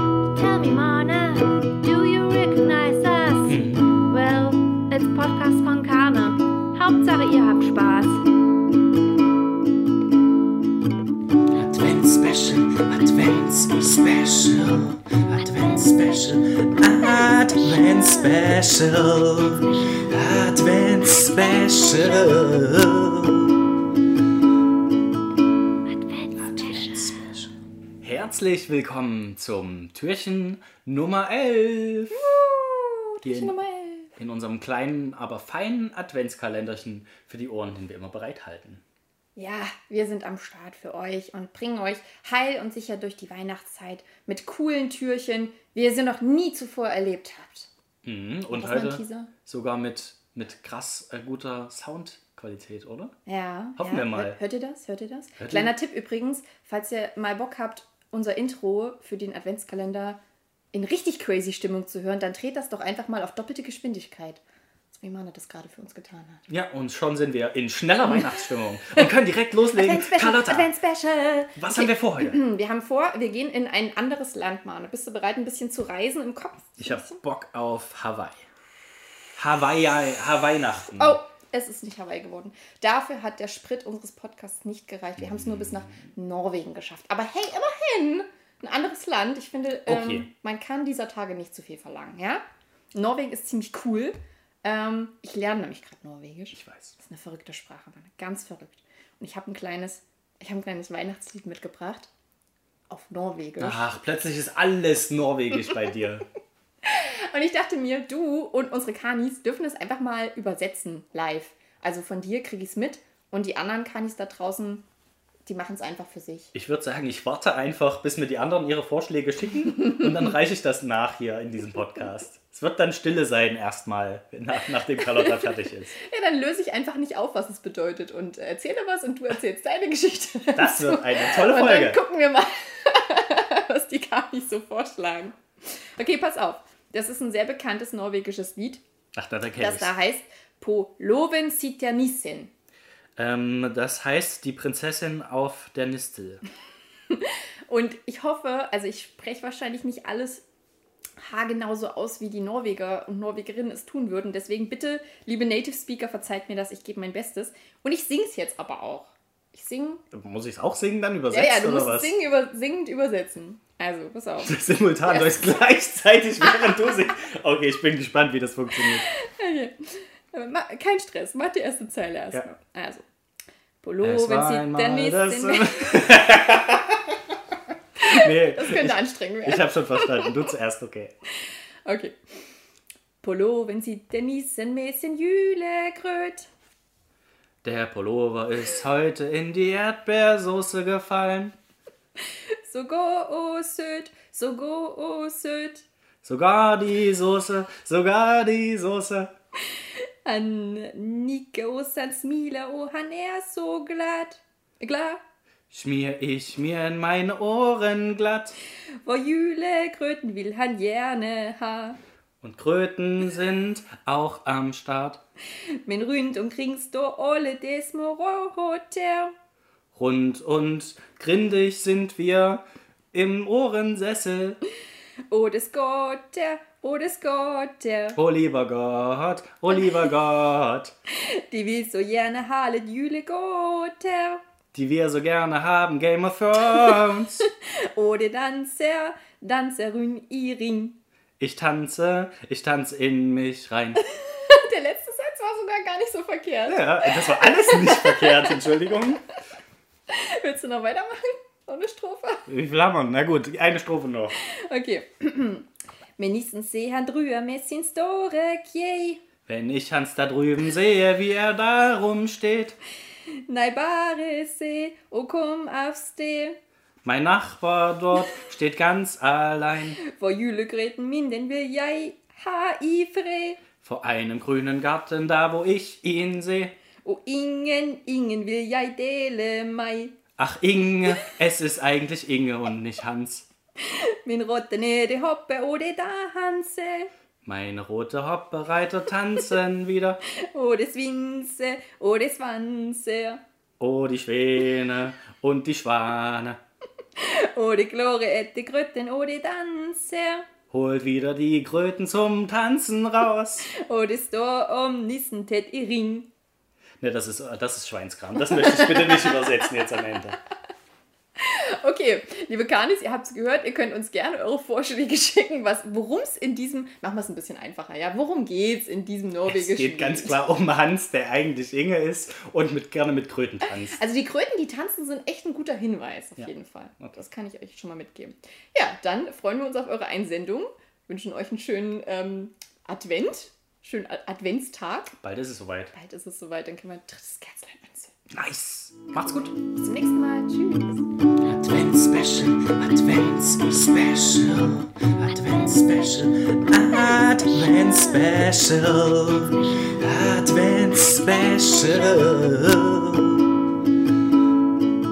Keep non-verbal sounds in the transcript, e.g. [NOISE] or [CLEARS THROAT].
Tell me, Mona, do you recognize us? Well, it's Podcast von Karne. Hauptsache, ihr habt Spaß. Advent Special, Advent Special, Advent Special, Advent Special, Advent Special. Herzlich willkommen zum Türchen Nummer 11. Hier in, in unserem kleinen, aber feinen Adventskalenderchen für die Ohren, den wir immer bereithalten. Ja, wir sind am Start für euch und bringen euch heil und sicher durch die Weihnachtszeit mit coolen Türchen, wie ihr sie noch nie zuvor erlebt habt. Mhm, und Das war ein heute Teaser. sogar mit, mit krass äh, guter Soundqualität, oder? Ja. Hoffen ja. wir mal. Hört ihr das? Hört ihr das? ihr- Kleiner Tipp übrigens, falls ihr mal Bock habt, unser Intro für den Adventskalender in richtig crazy Stimmung zu hören, dann dreht das doch einfach mal auf doppelte Geschwindigkeit. So wie Mana das gerade für uns getan hat. Ja, und schon sind wir in schneller Weihnachtsstimmung [LAUGHS] und können direkt loslegen. Carlotta, Advent Special! was haben wir vor heute? Hm, Wir [CLEARS THROAT] haben vor, wir gehen in ein anderes Land, Mane. Bist du bereit, ein bisschen zu reisen im Kopf? Ich habe Bock auf Hawaii. Hawaii, Hawaii-Nachten. Oh, es ist nicht Hawaii geworden. Dafür hat der Sprit unseres Podcasts nicht gereicht. Wir haben es nur bis nach Norwegen geschafft. Aber hey, immerhin ein anderes Land. Ich finde, ähm, Okay. man kann dieser Tage nicht zu viel verlangen, ja? Norwegen ist ziemlich cool. Ähm, ich lerne nämlich gerade Norwegisch. Ich weiß. Das ist eine verrückte Sprache, Mann. Ganz verrückt. Und ich habe ein kleines, ich habe ein kleines Weihnachtslied mitgebracht. Auf Norwegisch. Ach, plötzlich ist alles norwegisch bei [LAUGHS] dir. Und ich dachte mir, du und unsere Kanis dürfen es einfach mal übersetzen live. Also von dir kriege ich es mit und die anderen Kanis da draußen, die machen es einfach für sich. Ich würde sagen, ich warte einfach, bis mir die anderen ihre Vorschläge schicken und dann reiche ich das nach hier in diesem Podcast. Es wird dann Stille sein erstmal, [LAUGHS] nach, nachdem Carlotta fertig ist. Ja, dann löse ich einfach nicht auf, was es bedeutet und erzähle was und du erzählst deine [LAUGHS] Geschichte. Das wird eine tolle und dann Folge. gucken wir mal, [LAUGHS] was die Kanis so vorschlagen. Okay, pass auf. Das ist ein sehr bekanntes norwegisches Lied, Ach, da, da kenn das ich's. da heißt Po Loven Sitjanissen. Ähm, das heißt die Prinzessin auf der Nistel. Und ich hoffe, also ich spreche wahrscheinlich nicht alles haargenau so aus, wie die Norweger und Norwegerinnen es tun würden. Deswegen bitte, liebe Native Speaker, verzeiht mir das, ich gebe mein Bestes. Und ich sing's jetzt aber auch. Ich sing. Muss ich es auch singen dann Ja, übersetzt ja, du oder musst was? singen, über, singend übersetzen. Also, pass auf. [LAUGHS] Simultan, du hast gleichzeitig während du singst. Okay, ich bin gespannt, wie das funktioniert. Äh, ma- Kein Stress, mach die erste Zeile erstmal. Also. Polo, Es war Oh, wenn sie einmal der das- nächste. [LAUGHS] Nee, Das [LAUGHS] könnte anstrengend werden. [LAUGHS] ich habe schon verstanden. Du zuerst, okay. Okay. Polo, wenn sie der nächsten Mäschen Jülegröt. Der Pullover ist heute in die Erdbeersoße gefallen. So go, oh süd, so go, oh süd. Sogar die Soße, sogar die Soße. Han nikker og han smiler og han er så glad. Glad Schmier ich mir in meine Ohren glatt. for julegrøten vil han gjerne ha. Und Kröten sind auch am Start. Men rundt omkring står alle de små råhoter. Rund und grindig sind wir im Ohrensessel. Og det skotter, og det skotter. Oh lieber Gott, oh lieber Gott, De vil så gjerne ha litt julegodter. die wir so gerne haben, Game of Thrones. Og de danser, danser rundt i ring. Ich tanze, ich tanze in mich rein. Der letzte Satz war sogar gar nicht so verkehrt. Ja, das war alles nicht verkehrt, Entschuldigung. Willst du noch weitermachen? Noch eine Strophe? Wie viel haben wir? Na gut, eine Strophe noch. Okay. [CLEARS THROAT] Men nissen ser han druer med sin store kjei. Wenn ich Hans da drüben sehe, wie er da rumsteht. Nei, bare se og kom av sted. Mein Nachbar dort steht ganz allein. For julegrøten min, den vil jeg ha i fred. vor einem grünen Garten, da wo ich ihn sehe. O Ingen, Ingen will jei dele mei. Ach Inge, es ist eigentlich Inge und nicht Hans. Min rotte ne de hoppe o de da Hanse. Meine rote Hoppereiter tanzen wieder. O de Swinse, o de Swanse. Oh, die Schwäne und die Schwane. O de Glore et de Grötten, o de Danse. Holt wieder die Kröten zum Tanzen raus. O de Stor om Nissen tet i Ring. Ne, das ist, das ist Schweinskram. Das möchte ich bitte nicht übersetzen jetzt am Ende. Okay, liebe Kanis, ihr habt es gehört, ihr könnt uns gerne eure Vorschläge [LAUGHS] schicken, was, worum es in diesem, machen wir es ein bisschen einfacher, ja, worum geht's in diesem norwegischen Es geht ganz Lied? klar um Hans, der eigentlich Inge ist und mit, gerne mit Kröten tanzt. Also die Kröten, die tanzen, sind echt ein guter Hinweis, auf Ja. jeden Fall. Okay. Das kann ich euch schon mal mitgeben. Ja, dann freuen wir uns auf eure Einsendung, wünschen euch einen schönen ähm, Advent, schönen A- Adventstag. Bald ist es soweit. Bald ist es soweit, dann können wir ein drittes Kerzlein anzünden. Nice. Macht's gut. Bis zum nächsten Mal, tschüss. Advent Special, Advent Special, Advent Special, Advent Special, Advent Special.